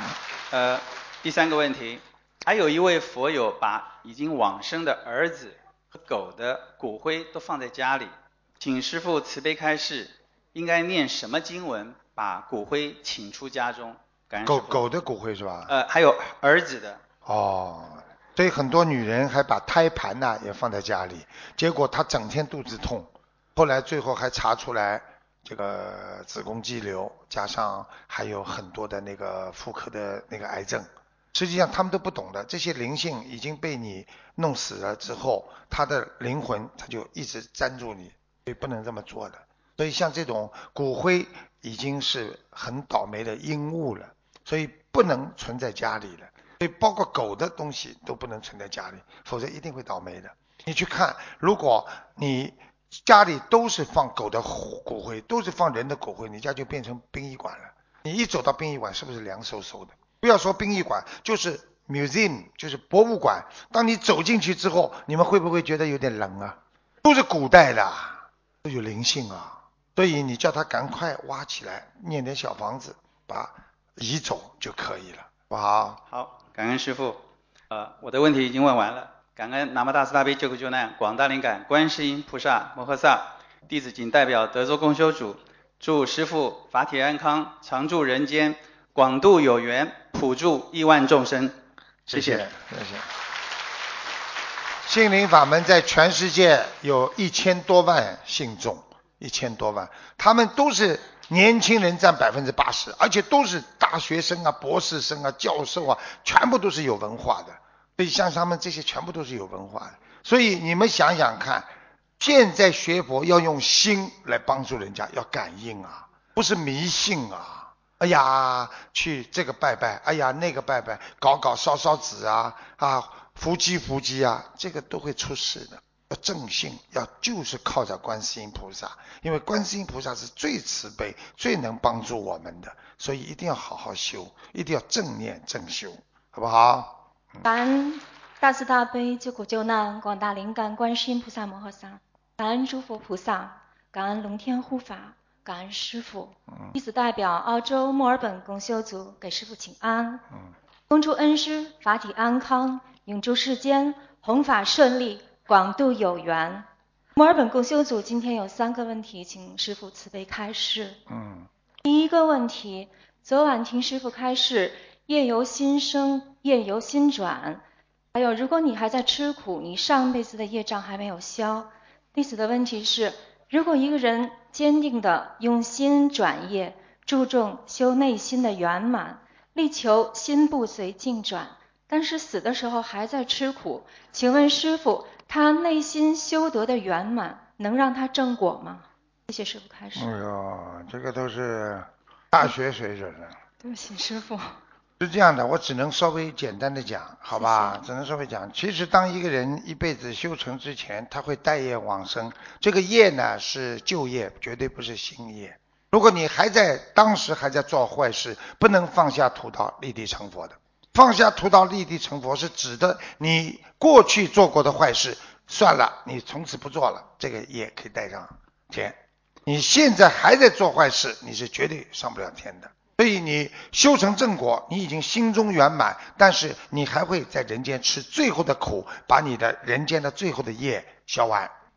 呃，第三个问题，还有一位佛友把已经往生的儿子。狗的骨灰都放在家里，请师傅慈悲开示，应该念什么经文把骨灰请出家中？狗狗的骨灰是吧？呃，还有儿子的。哦，所以很多女人还把胎盘呐也放在家里，结果她整天肚子痛，后来最后还查出来这个子宫肌瘤，加上还有很多的那个妇科的那个癌症。实际上他们都不懂的，这些灵性已经被你弄死了之后，他的灵魂他就一直粘住你，所以不能这么做的。所以像这种骨灰已经是很倒霉的阴物了，所以不能存在家里了。所以包括狗的东西都不能存在家里，否则一定会倒霉的。你去看，如果你家里都是放狗的骨灰，都是放人的骨灰，你家就变成殡仪馆了。你一走到殡仪馆，是不是凉飕飕的？不要说殡仪馆，就是 museum，就是博物馆。当你走进去之后，你们会不会觉得有点冷啊？都是古代的，都有灵性啊。所以你叫他赶快挖起来，念点小房子，把移走就可以了，好不好？好，感恩师傅。呃，我的问题已经问完了。感恩南无大慈大悲救苦救难广大灵感观世音菩萨摩诃萨，弟子仅代表德州共修组，祝师傅法体安康，常驻人间。广度有缘，普助亿万众生。谢谢，谢谢。心灵法门在全世界有一千多万信众，一千多万，他们都是年轻人占百分之八十，而且都是大学生啊、博士生啊、教授啊，全部都是有文化的。所以像他们这些全部都是有文化的。所以你们想想看，现在学佛要用心来帮助人家，要感应啊，不是迷信啊。哎呀，去这个拜拜，哎呀那个拜拜，搞搞烧烧纸啊啊，伏击伏击啊，这个都会出事的。要正信，要就是靠着观世音菩萨，因为观世音菩萨是最慈悲、最能帮助我们的，所以一定要好好修，一定要正念正修，好不好？感恩大慈大悲救苦救难广大灵感观世音菩萨摩诃萨，感恩诸佛菩萨，感恩龙天护法。感恩师傅，弟子代表澳洲墨尔本共修组给师傅请安。恭祝恩师法体安康，永驻世间，弘法顺利，广度有缘。墨尔本共修组今天有三个问题，请师傅慈悲开示。嗯。第一个问题，昨晚听师傅开示，业由心生，业由心转。还有，如果你还在吃苦，你上辈子的业障还没有消。弟子的问题是。如果一个人坚定的用心转业，注重修内心的圆满，力求心不随境转，但是死的时候还在吃苦，请问师傅，他内心修得的圆满能让他正果吗？谢谢师傅开始。哎呦，这个都是大学水准了。对不起，师傅。是这样的，我只能稍微简单的讲，好吧？只能稍微讲。其实，当一个人一辈子修成之前，他会带业往生。这个业呢，是旧业，绝对不是新业。如果你还在当时还在做坏事，不能放下屠刀立地成佛的。放下屠刀立地成佛，是指的你过去做过的坏事算了，你从此不做了，这个业可以带上天。你现在还在做坏事，你是绝对上不了天的。所以你修成正果，你已经心中圆满，但是你还会在人间吃最后的苦，把你的人间的最后的业消完。